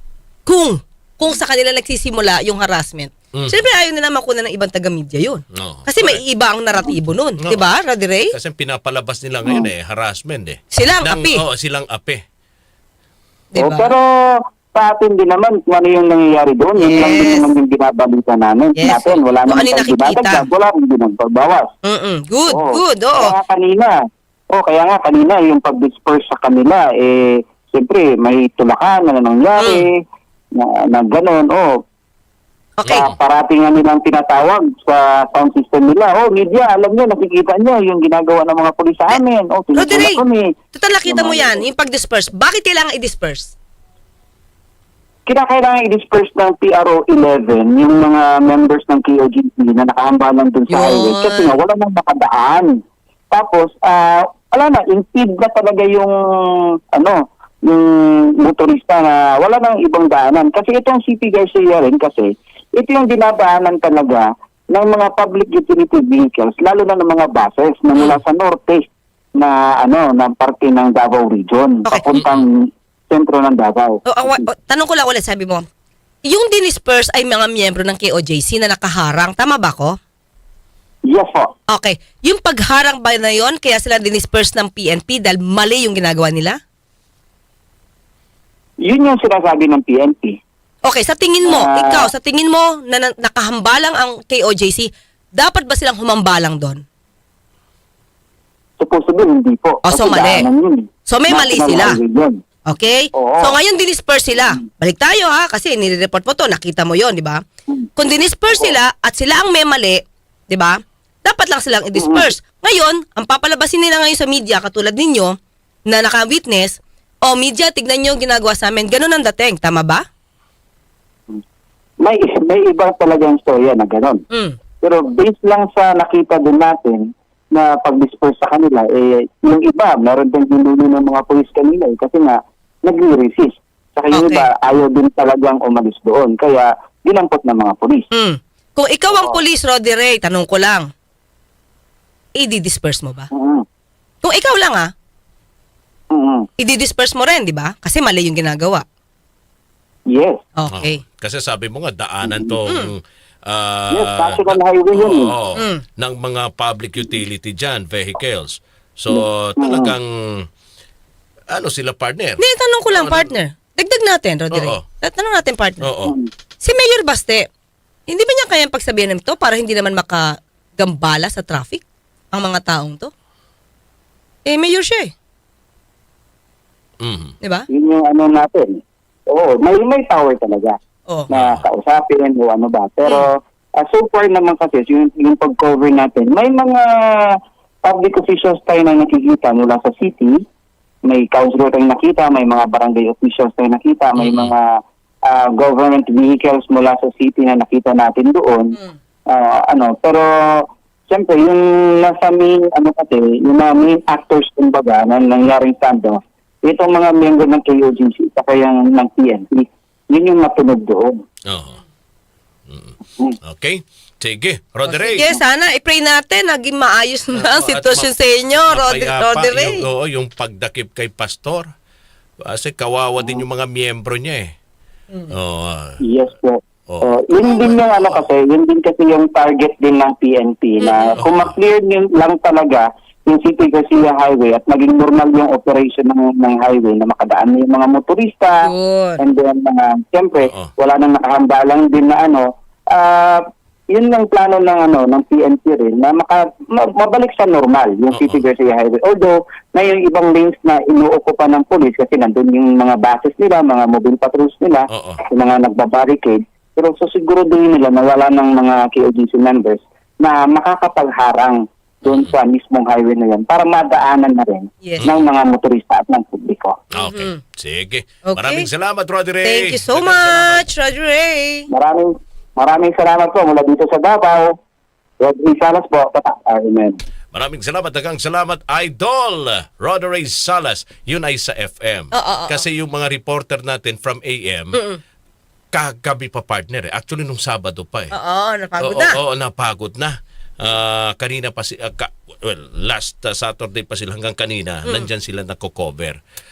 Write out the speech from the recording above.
Kung, kung sa kanila nagsisimula yung harassment. Mm. Siyempre, ayaw nila makunan ng ibang taga-media yun. Oo. Kasi may iba ang naratibo nun. Oo. Di ba, Roddy Ray? Kasi pinapalabas nila ngayon eh, harassment eh. Sila ang Ng- api. Oo, silang api. Di Oh, ba? pero sa atin din naman, kung ano yung nangyayari doon, yun lang din Yes. naman yung binabalita namin. Yes. Natin, wala naman ano tayong dinadagdag, wala rin din ang pagbawas. Mm-mm. Good, Oo. good. Oo. Kaya kanina, oh, kaya nga kanina, yung pag-disperse sa kanila, eh, siyempre, may tulakan na nangyari, na, na ganun, oh, Mm. Okay. Pa, parating nga nilang tinatawag sa sound system nila. Oh, media, alam niyo, nakikita niyo yung ginagawa ng mga pulis sa amin. Oh, tinutulak kami. total nakita mo yan, yung pag-disperse. Bakit kailangan i-disperse? Kinakailangan i-disperse ng PRO 11 yung mga members ng KOGC na nakahambalan dun sa Yun. highway kasi nga wala nang makadaan. Tapos, ah wala na, impede na talaga yung, ano, yung motorista na wala nang ibang daanan. Kasi itong CP Garcia rin kasi, ito yung dinadaanan talaga ng mga public utility vehicles, lalo na ng mga buses na mula sa norte na ano ng parte ng Davao Region Okay. papuntang sentro ng Davao. O, awa- o, tanong ko lang ulit, sabi mo, yung dinisperse ay mga miyembro ng KOJC na nakaharang. Tama ba ko? Yes po. Okay. Yung pagharang ba na yon kaya sila dinisperse ng PNP dahil mali yung ginagawa nila? Yun yung sinasabi ng PNP. Okay, sa tingin mo, Ah. ikaw, sa tingin mo na, na nakahambalang ang KOJC, dapat ba silang humambalang doon? Supposedly, hindi po. Oh, so mali. daanan yun. eh. So may mali National sila. highway yun. Okay? Oo. So ngayon dinisperse sila. Balik tayo ha kasi nire-report mo to, nakita mo 'yon, di ba? Kung dinisperse sila at sila ang may mali, di ba? Dapat lang silang i-disperse. Ngayon, ang papalabasin nila ngayon sa media katulad ninyo na naka-witness, o media, tignan niyo yung ginagawa sa amin. Ganun ang dating, tama ba? May, may ibang talagang storya na gano'n. Mm. Pero based lang sa nakita din natin na pag-disperse sa kanila, eh, yung iba, meron din hinulo ng mga polis kanila eh, kasi nga, nag-resist. Saka yung Okay. iba, ayaw din talagang umalis doon. Kaya, dinampot ng mga polis. Mm. Kung ikaw ang Oo. police, Roddy Ray, tanong ko lang, i-disperse mo ba? Mhm. Kung ikaw lang ah, Mhm. i-disperse mo rin, di ba? Kasi mali yung ginagawa. Yes. Okay. Oo. Kasi sabi mo nga, daanan tong... ah, Yes, national highway yun oo, Mm. ng mga public utility dyan, vehicles. So, talagang, ano sila partner? Hindi, tanong ko lang, Ano- partner. Dagdag natin, Rodri. Oo. Tanong natin, partner. Oo. Si Mayor Baste, hindi ba niya kayang pagsabihan ng to para hindi naman makagambala sa traffic ang mga taong to? Eh, Mayor siya eh. Mhm. Di ba? Yun yung ano natin. Oo, may, may power talaga. Oh. na kausapin o ano ba. Pero Hmm. uh, so far naman kasi yung, yung pag-cover natin, may mga public officials tayo na nakikita mula sa city, may councilor tayong nakita, may mga barangay officials tayong nakita, may Hmm. mga uh, government vehicles mula sa city na nakita natin doon. Mm. Uh, ano, pero siyempre yung nasa main ano kasi, yung mga main actors kumbaga na nangyaring standoff, itong mga member ng KOGC saka yung ng PNP, yun yung natunog doon. Oo. Mm. Okay. Sige. Roderick. Sige, sana i-pray natin naging maayos na ang sitwasyon ma- sa inyo, Ray. Yung, oo, yung pagdakip kay pastor. Kasi kawawa din yung mga miyembro niya eh. Mm. Oo. ah. Yes po. Oh, yun din yung ano kasi, yun din kasi yung target din ng PNP na Mm-hmm. kung ma-clear nyo lang talaga yung City Garcia Highway at maging normal yung operation ng, ng highway na makadaan na yung mga motorista Yun. and then uh, siyempre Oo. wala nang nakahambalang din na ano ah yun ang plano ng ano ng PNP rin na maka, ma- mabalik sa normal yung Oo. City Garcia Highway. Although na yung ibang lanes na inuokupa ng police kasi nandun yung mga buses nila, mga mobile patrols nila, Oo. yung mga nagbabarricade. Pero so siguro din nila na wala ng mga KOGC members na makakapagharang doon sa mismong highway na yan para madaanan na rin Yes. ng mga motorista at ng publiko. Okay. Sige. Okay. Maraming salamat, Roderick. Thank you so salamat. much, Rodri Ray. Maraming maraming salamat po mula dito sa Davao. Rodney Salas po, Amen. Maraming salamat, dagang salamat, Idol Roderick Salas. Yun ay sa FM. Oo, oo, oo. Kasi yung mga reporter natin from AM, kagabi pa partner eh. Actually, nung Sabado pa eh. Oo, napagod Oo, na. Oo, napagod na. Ah, kanina pa si ah, ka- well, last ah, Saturday pa sila hanggang kanina, Mm. nandyan sila nagko-cover